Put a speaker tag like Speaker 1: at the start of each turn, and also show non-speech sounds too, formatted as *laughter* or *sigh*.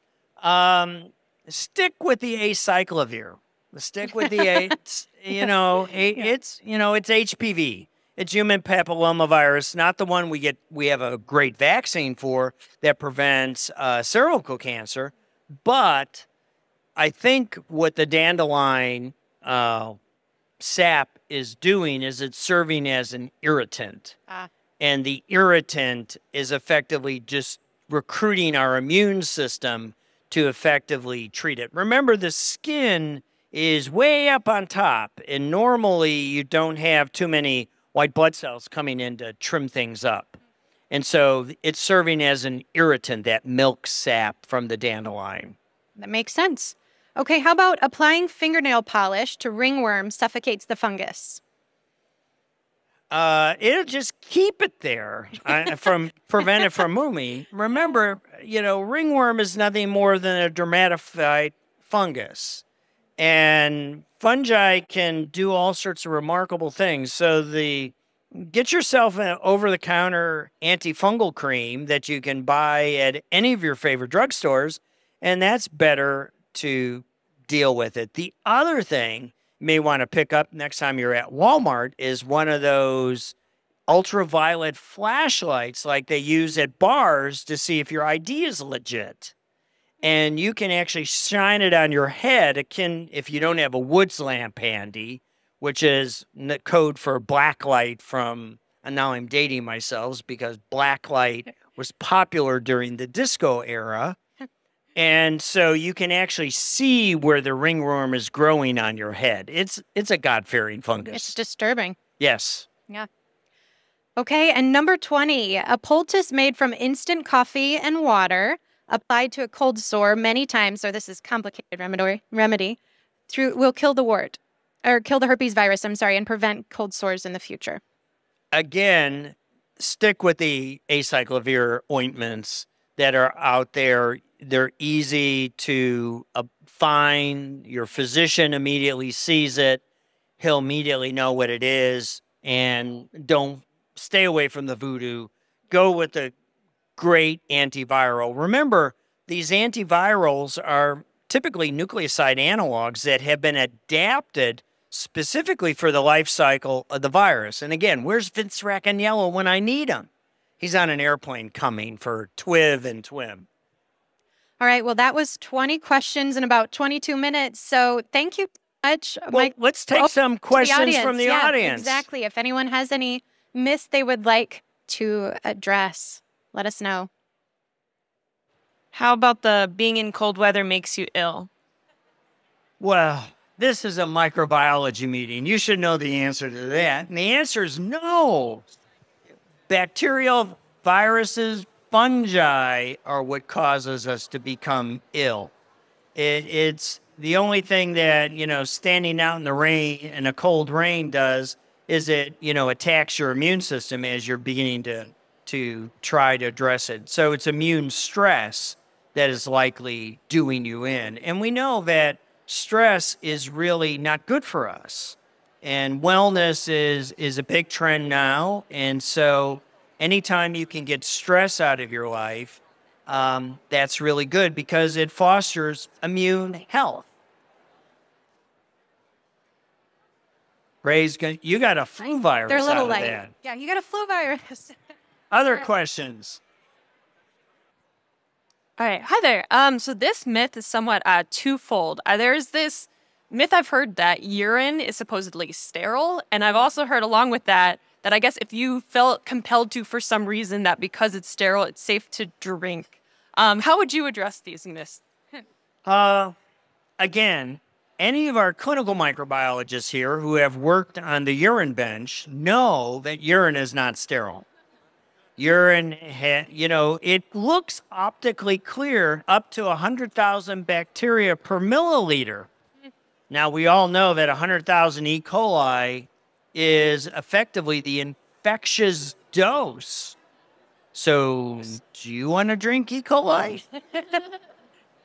Speaker 1: Um, stick with the acyclovir. Stick with the *laughs* a, you know, a, it's you know, it's HPV. It's human papillomavirus, not the one we get. We have a great vaccine for that prevents uh, cervical cancer, but I think what the dandelion uh, sap is doing is it's serving as an irritant
Speaker 2: Ah,
Speaker 1: and the irritant is effectively just recruiting our immune system to effectively treat it. Remember, the skin is way up on top, and normally you don't have too many white blood cells coming in to trim things up. And so it's serving as an irritant, that milk sap from the dandelion.
Speaker 2: that makes sense. Okay, how about applying fingernail polish to ringworm suffocates the fungus?
Speaker 1: uh, it'll just keep it there uh, *laughs* from prevent it from moving. Remember, you know, ringworm is nothing more than a dermatophyte fungus, and fungi can do all sorts of remarkable things. So the get yourself an over-the-counter antifungal cream that you can buy at any of your favorite drugstores, and that's better to deal with it. The other thing you may want to pick up next time you're at Walmart is one of those ultraviolet flashlights like they use at bars to see if your ID is legit. And you can actually shine it on your head, akin if you don't have a Wood's lamp handy, which is the code for black light from, and now I'm dating myself because black light *laughs* was popular during the disco era. *laughs* And so you can actually see where the ringworm is growing on your head. It's it's a God-fearing fungus.
Speaker 2: It's disturbing.
Speaker 1: Yes.
Speaker 2: Yeah. Okay, and number 20, a poultice made from instant coffee and water applied to a cold sore many times, so this is complicated remedy, remedy through will kill the wart or kill the herpes virus, I'm sorry, and prevent cold sores in the future.
Speaker 1: Again, stick with the acyclovir ointments that are out there they're easy to uh, find. Your physician immediately sees it. He'll immediately know what it is. And don't stay away from the voodoo. Go with the great antiviral. Remember, these antivirals are typically nucleoside analogs that have been adapted specifically for the life cycle of the virus. And again, where's Vince Racaniello when I need him? He's on an airplane coming for TWIV and TWIM.
Speaker 2: All right. Well, that was 20 questions in about 22 minutes. So thank you much.
Speaker 1: Well, Mike, let's take some questions the from the
Speaker 2: yeah,
Speaker 1: audience.
Speaker 2: Exactly. If anyone has any myths they would like to address, let us know.
Speaker 3: How about the being in cold weather makes you ill?
Speaker 1: Well, this is a microbiology meeting. You should know the answer to that. And the answer is no. Bacterial viruses, fungi are what causes us to become ill. It, it's the only thing that, you know, standing out in the rain in a cold rain does is it, you know, attacks your immune system as you're beginning to to try to address it. So it's immune stress that is likely doing you in. And we know that stress is really not good for us. And wellness is is a big trend now. And so anytime you can get stress out of your life, um, that's really good because it fosters immune health. Ray's going you got a flu virus.
Speaker 2: They're a little
Speaker 1: light.
Speaker 2: That. Yeah, you got a flu virus. *laughs*
Speaker 1: Other questions?
Speaker 3: All right. Hi there. Um, so this myth is somewhat uh, twofold. Uh, there's this myth I've heard that urine is supposedly sterile, and I've also heard along with that that I guess if you felt compelled to for some reason that because it's sterile, it's safe to drink. Um, how would you address these myths? *laughs*
Speaker 1: uh, again, any of our clinical microbiologists here who have worked on the urine bench know that urine is not sterile. Urine, you know, it looks optically clear up to 100,000 bacteria per milliliter. Now, we all know that 100,000 E. coli is effectively the infectious dose. So, do you want to drink E. coli? *laughs*